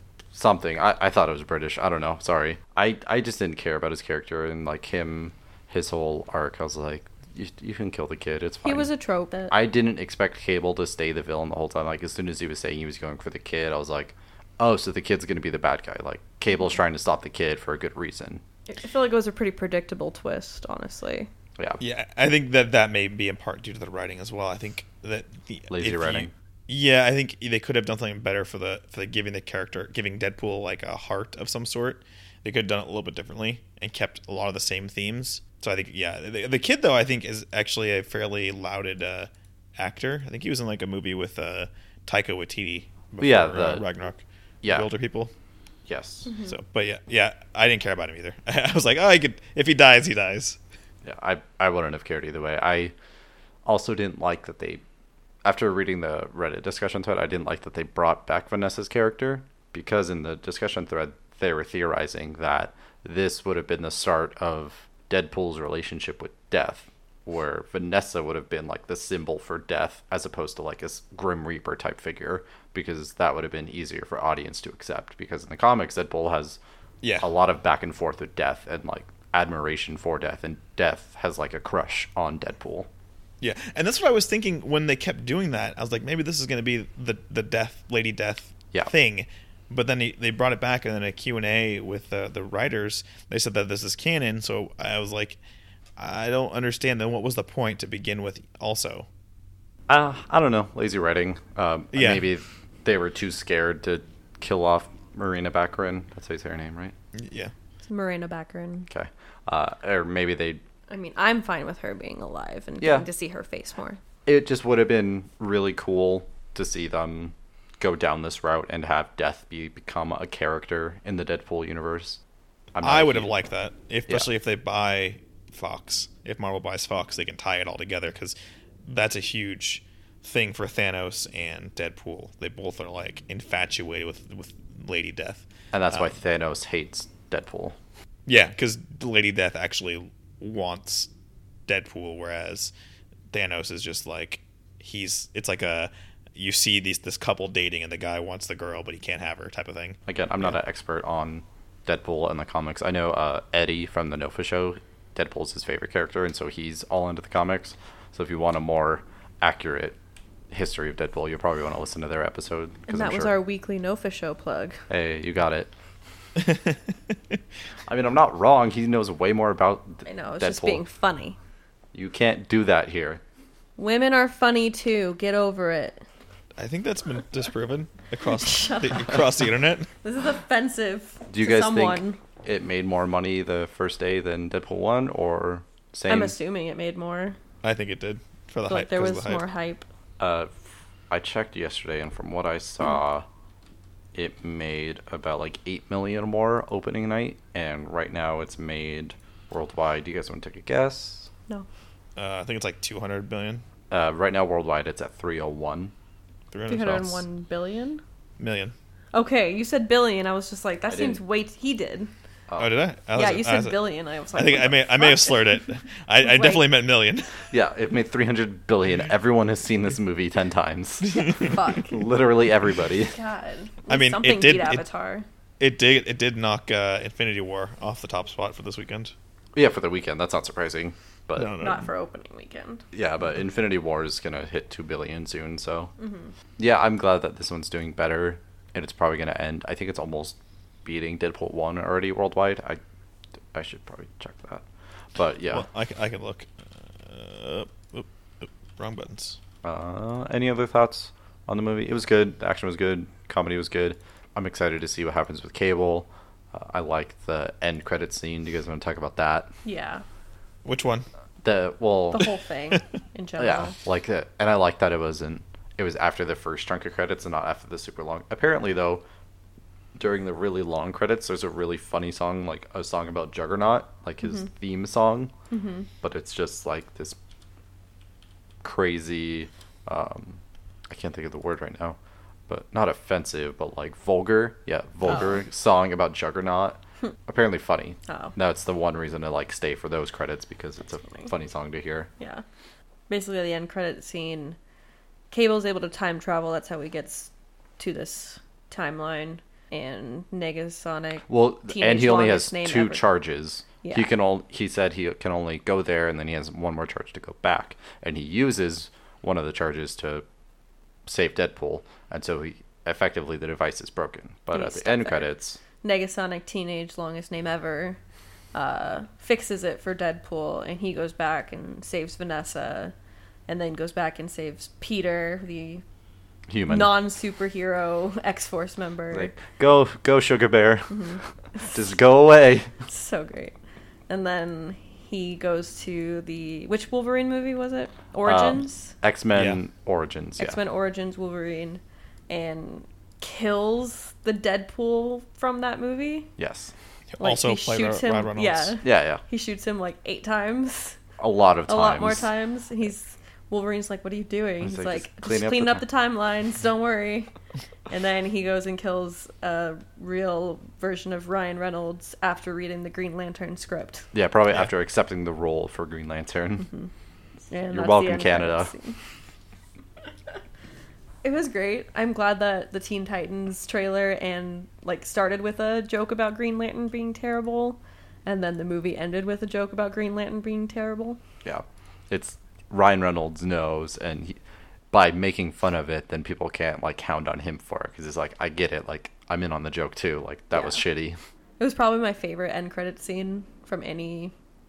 something. I, I thought it was British. I don't know. Sorry. I I just didn't care about his character and like him, his whole arc. I was like, you, you can kill the kid. It's fine. He was a trope. That I didn't expect Cable to stay the villain the whole time. Like as soon as he was saying he was going for the kid, I was like, "Oh, so the kid's gonna be the bad guy." Like Cable's trying to stop the kid for a good reason. I feel like it was a pretty predictable twist, honestly. Yeah. Yeah, I think that that may be in part due to the writing as well. I think that the Lazy if you- writing. yeah, I think they could have done something better for the for the giving the character giving Deadpool like a heart of some sort. They could have done it a little bit differently and kept a lot of the same themes. So I think yeah, the, the kid though I think is actually a fairly lauded uh, actor. I think he was in like a movie with uh, Taika Waititi. Before, Yeah, uh, the- Ragnarok. yeah. the older people. Yes. So, but yeah, yeah, I didn't care about him either. I was like, oh, he could if he dies, he dies. Yeah. I I wouldn't have cared either way. I also didn't like that they, after reading the Reddit discussion thread, I didn't like that they brought back Vanessa's character because in the discussion thread they were theorizing that this would have been the start of Deadpool's relationship with death, where Vanessa would have been like the symbol for death as opposed to like a s- Grim Reaper type figure because that would have been easier for audience to accept because in the comics Deadpool has Yeah. a lot of back and forth with death and like admiration for death and death has like a crush on Deadpool. Yeah, and that's what I was thinking when they kept doing that. I was like, maybe this is going to be the the death Lady Death Yeah. thing, but then they, they brought it back, and then a Q and A with uh, the writers, they said that this is canon. So I was like, I don't understand. Then what was the point to begin with? Also, Uh, I don't know. Lazy writing. Um, Yeah. Maybe they were too scared to kill off Marina Baccarin. That's how you say her name, right? yeah, It's Marina Baccarin. Okay. Uh, or maybe they. I mean, I'm fine with her being alive and Yeah. getting to see her face more. It just would have been really cool to see them go down this route and have Death be become a character in the Deadpool universe. I'm not I a would have huge- liked that, especially if they buy Fox. If Marvel buys Fox, they can tie it all together because that's a huge thing for Thanos and Deadpool. They both are like infatuated with with Lady Death. and that's why Thanos hates Deadpool. Yeah, because Lady Death actually wants Deadpool, whereas Thanos is just like he's. It's like a you see these this couple dating, and the guy wants the girl, but he can't have her type of thing. Again, I'm not an expert on Deadpool and the comics. I know uh, Eddie from the Nofa show, Deadpool's his favorite character, and so he's all into the comics. So if you want a more accurate history of Deadpool, you'll probably want to listen to their episode. 'cause And that I'm was sure- our weekly Nofa show plug. Hey, you got it. I mean, I'm not wrong. He knows way more about I th- know, it's Deadpool. just being funny. You can't do that here. Women are funny too. Get over it. I think that's been disproven across the, across the internet. This is offensive Do you to guys someone. think it made more money the first day than Deadpool 1 or same? I'm assuming it made more. I think it did for the But hype. there 'cause of was the hype. more hype. Uh, f- I checked yesterday, and from what I saw, it made about like 8 million more opening night and right now it's made worldwide do you guys want to take a guess No. Uh, I think it's like 200 billion. uh, right now worldwide it's at 301 300 301 billion? million. Okay, you said billion. I was just like, that I seems didn't- way. T- he did. Oh, did I? I yeah, was- you I said was- billion. I was like, I think what I the may I may have fuck? slurred it. I, I Wait. definitely meant million. yeah it made 300 billion everyone has seen this movie 10 times Fuck. literally everybody God. At I least mean, it something did- beat it- Avatar. It did it did knock uh, Infinity War off the top spot for this weekend. yeah for the weekend that's not surprising but No, no. Not for opening weekend. yeah but infinity war is gonna hit 2 billion soon so Mm-hmm. yeah i'm glad that this one's doing better and it's probably gonna end i think it's almost beating deadpool 1 already worldwide i i should probably check that but yeah Well, I, c- I can look. Uh, oop, oop, wrong buttons. uh, any other thoughts on the movie it was good the action was good comedy was good i'm excited to see what happens with cable uh, i like the end credit scene do you guys want to talk about that Yeah. Which one? the Oh. well The whole thing in general. Yeah, like that, and I like that it wasn't. It was after the first chunk of credits and not after the super long. Apparently, though, during the really long credits, there's a really funny song, like a song about Juggernaut, like his Mm-hmm. theme song. But it's just like this crazy. Um, I can't think of the word right now, but not offensive, but like vulgar. Yeah, vulgar song about Juggernaut. Apparently funny. Hmm. Oh. That's the one reason to like stay for those credits because it's a funny. funny song to hear. Yeah. Basically, the end credit scene, Cable's able to time travel. That's how he gets to this timeline. And Negasonic. Well, and teenage he only has longest name two ever. charges. Yeah. He can only he said he can only go there, and then he has one more charge to go back, and he uses one of the charges to save Deadpool, and so he effectively the device is broken. But And at he's the stuck end there. credits, Negasonic, teenage longest name ever, uh, fixes it for Deadpool, and he goes back and saves Vanessa, and then goes back and saves Peter, the human non superhero X Force member. like go go sugar bear, Mm-hmm. just go away. It's so great. And then he goes to the which Wolverine movie was it? Origins. X Men Yeah. Origins. Um, Yeah. X Men Origins Wolverine, and kills the Deadpool from that movie. Yes. Like, also he played shoots Rod him- Reynolds. yeah. Yeah, yeah. He shoots him like eight times. A lot of times. a lot more times. He's Wolverine's like, "What are you doing?" He's He's like, like, "Just "Just clean up the cleaning up ti- the timelines. Don't worry." and then he goes and kills a real version of Ryan Reynolds after reading the Green Lantern script. Yeah, probably Yeah. after accepting the role for Green Lantern. Mm-hmm. And You're that's the welcome, end Canada. credits scene. it was great. I'm glad that the Teen Titans trailer and like started with a joke about Green Lantern being terrible, and then the movie ended with a joke about Green Lantern being terrible. Yeah, it's Ryan Reynolds knows, and he, by making fun of it, then people can't like hound on him for it because he's like, I get it, like I'm in on the joke too. Like that was Yeah. shitty. It was probably my favorite end credit scene from any